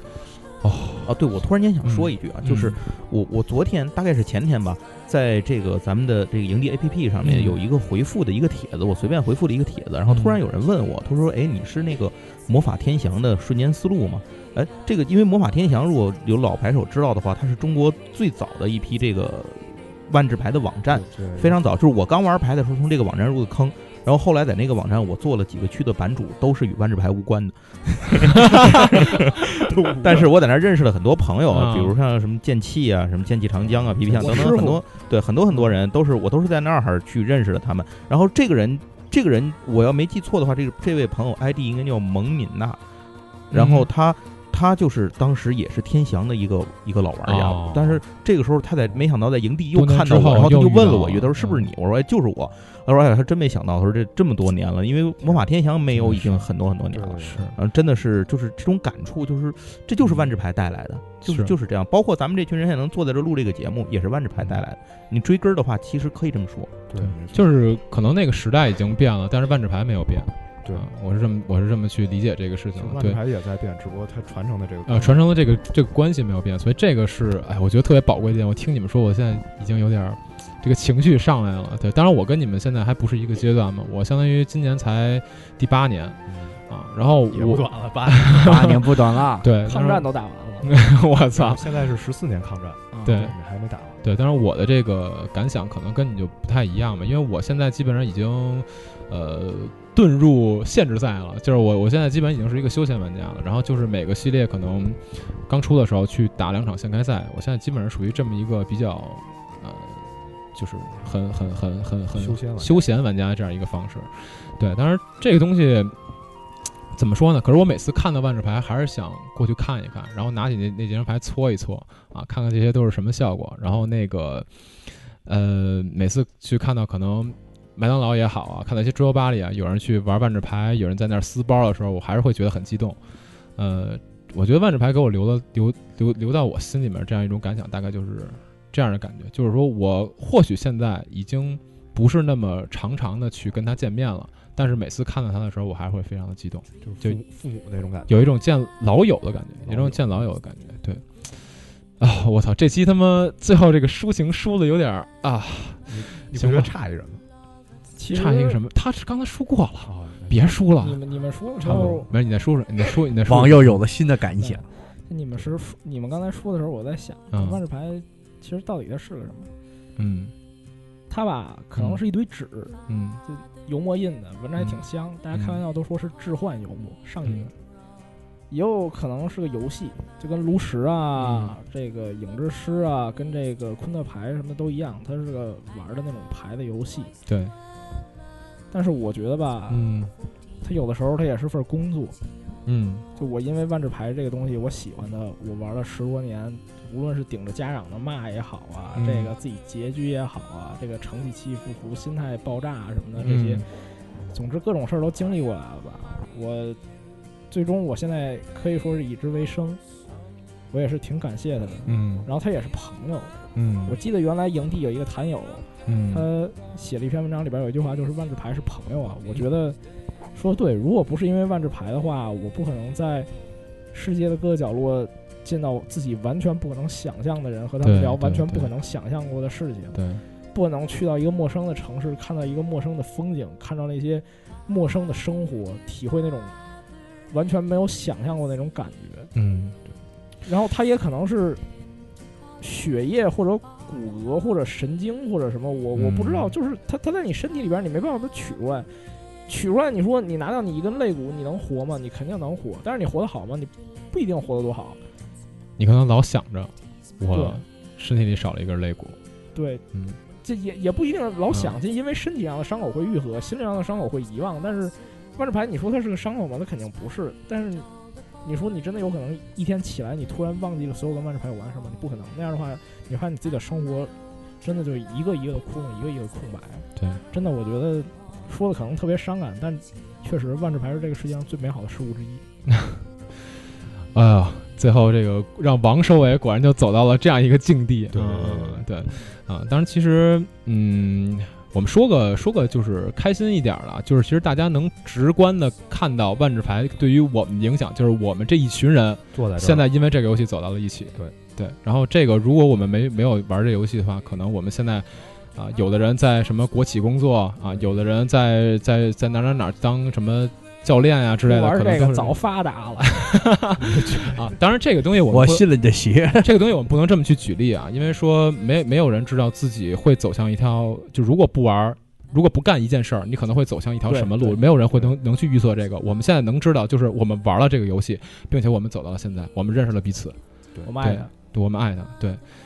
啊，对，我突然间想说一句啊，嗯就是我我昨天大概是前天吧，在这个咱们的这个营地 APP 上面嗯有一个回复的一个帖子，我随便回复了一个帖子，然后突然有人问我，他说：“哎，你是那个魔法天翔的瞬间思路吗？”哎，这个因为魔法天翔如果有老牌手知道的话，它是中国最早的一批这个万智牌的网哎站，对非常早，就是我刚玩牌的时候从这个网站入的坑。然后后来在那个网站，我做了几个区的版主，都是与万智牌 无关的。但是我在那儿认识了很多朋友，啊比如像什么剑气啊、什么剑气长江啊、皮皮象我等等师很傅多，对很多很多人都是我都是在那儿去认识的他们。然后这个人，这个人我要没记错的话，这个这位朋友 ID 应该叫蒙敏娜，嗯然后他。他就是当时也是天翔的一个一个老玩家，哦但是这个时候他在没想到在营地又多年看到之后我，然后他又就遇问到了我一句，了他说是不是嗯你？我说哎就是我。他说哎呀，他真没想到，他说这这么多年了，因为魔法天翔没有已经很多很多年了。是嗯，真的是就是这种感触，就是这就是万智牌带来的，就是是就是这样。包括咱们这群人现在能坐在这录这个节目，也是万智牌带来的。你追根儿的话，其实可以这么说，对，没错就是可能那个时代已经变了，但是万智牌没有变。对啊，我是这么我是这么去理解这个事情就的。万智对，牌也在变，只不过它传承的这个呃，传承的这个这个关系没有变，所以这个是哎，我觉得特别宝贵一点。我听你们说，我现在已经有点儿这个情绪上来了。对，当然我跟你们现在还不是一个阶段嘛，我相当于今年才第八年啊，然后也不我，短了吧？八年不短了对抗战都都打完了。嗯我操！现在是十四年抗战，对你还没打完。对，但是我的这个感想可能跟你就不太一样吧，因为我现在基本上已经，呃，遁入限制赛了，就是我我现在基本已经是一个休闲玩家了。然后就是每个系列可能刚出的时候去打两场限开赛，我现在基本上属于这么一个比较，呃，就是很很很很很休闲玩家休闲玩家这样一个方式。对，当然这个东西。怎么说呢？可是我每次看到万智牌，还是想过去看一看，然后拿起那那几张牌搓一搓，啊，看看这些都是什么效果。然后那个，呃，每次去看到可能麦当劳也好啊，看到一些桌游吧里啊，有人去玩万智牌，有人在那儿撕包的时候，我还是会觉得很激动。呃，我觉得万智牌给我留了留留留到我心里面这样一种感想，大概就是这样的感觉，就是说我或许现在已经不是那么常常的去跟他见面了。但是每次看到他的时候，我还是会非常的激动，就是父父母那种感觉。有一种见老友的感觉，有一老种友见老友的感觉。对，啊，我操，这期他妈最后这个抒情输的有点儿啊，你不行觉得吧差一人吗？其 实差一个什么？他是刚才输过了，啊，别输了你，们你们说的时差不候多。，没事，你再说说，你再说，你再说。 网友有了新的感想，你们是你们刚才说的时候，我在想，嗯万智牌其实到底它是个什么？嗯它吧，可能嗯是一堆纸，嗯油墨印的，闻着还挺香。大家开玩笑都说是置换油墨，上瘾。也有可能是个游戏，就跟炉石啊、这个影之师啊、跟这个昆特牌什么都一样，它是个玩的那种牌的游戏。对，但是我觉得吧，嗯它有的时候它也是份工作。嗯就我因为万智牌这个东西，我喜欢它，我玩了十多年，无论是顶着家长的骂也好啊，嗯这个自己拮据也好啊，这个成绩起起伏伏、心态爆炸啊什么的这些，嗯总之各种事儿都经历过来了吧。我最终我现在可以说是以之为生，我也是挺感谢他的。嗯然后他也是朋友，嗯我记得原来营地有一个坛友，嗯他写了一篇文章，里边有一句话就是“万智牌是朋友啊”，我觉得说得对。如果不是因为万智牌的话，我不可能在世界的各个角落见到自己完全不可能想象的人，和他们对聊对完全对不可能想象过的事情，对，不可能去到一个陌生的城市，看到一个陌生的风景，看到那些陌生的生活，体会那种完全没有想象过那种感觉。嗯然后它也可能是血液或者骨骼或者神经或者什么，我我不知道，嗯就是它它在你身体里边，你没办法把它取出来。取出来，你说你拿到你一根肋骨，你能活吗？你肯定能活，但是你活得好吗？你不一定活得多好。你可能老想着我对身体里少了一根肋骨，对，嗯这也也不一定老嗯想，就因为身体上的伤口会愈合，心理上的伤口会遗忘。但是万智牌，你说它是个伤口吗？它肯定不是。但是你说你真的有可能一天起来，你突然忘记了所有跟万智牌有关的事吗？你不可能。那样的话，你发现你自己的生活真的就是一个一个的空，一个一个的空白。对， 真的，我觉得说的可能特别伤感，但确实万智牌是这个世界上最美好的事物之一。哎呀，最后这个让王收尾，果然就走到了这样一个境地。对嗯对啊，当然其实嗯。我们说个说个就是开心一点儿了，就是其实大家能直观的看到万智牌对于我们的影响，就是我们这一群人坐在这儿现在因为这个游戏走到了一起。对对，然后这个如果我们没没有玩这游戏的话，可能我们现在啊、有的人在什么国企工作啊，有的人在在在哪儿哪儿哪儿当什么教练啊呀、之类的，玩可能这都个是早发达了，啊。当然这个东西我们我不信了你的邪。这个东西我们不能这么去举例啊，因为说没没有人知道自己会走向一条，就如果不玩儿，如果不干一件事儿，你可能会走向一条对什么对路，没有人会能能去预测这个。我们现在能知道，就是我们玩了这个游戏，并且我们走到了现在，我们认识了彼此，我卖对的。对我们爱他，对。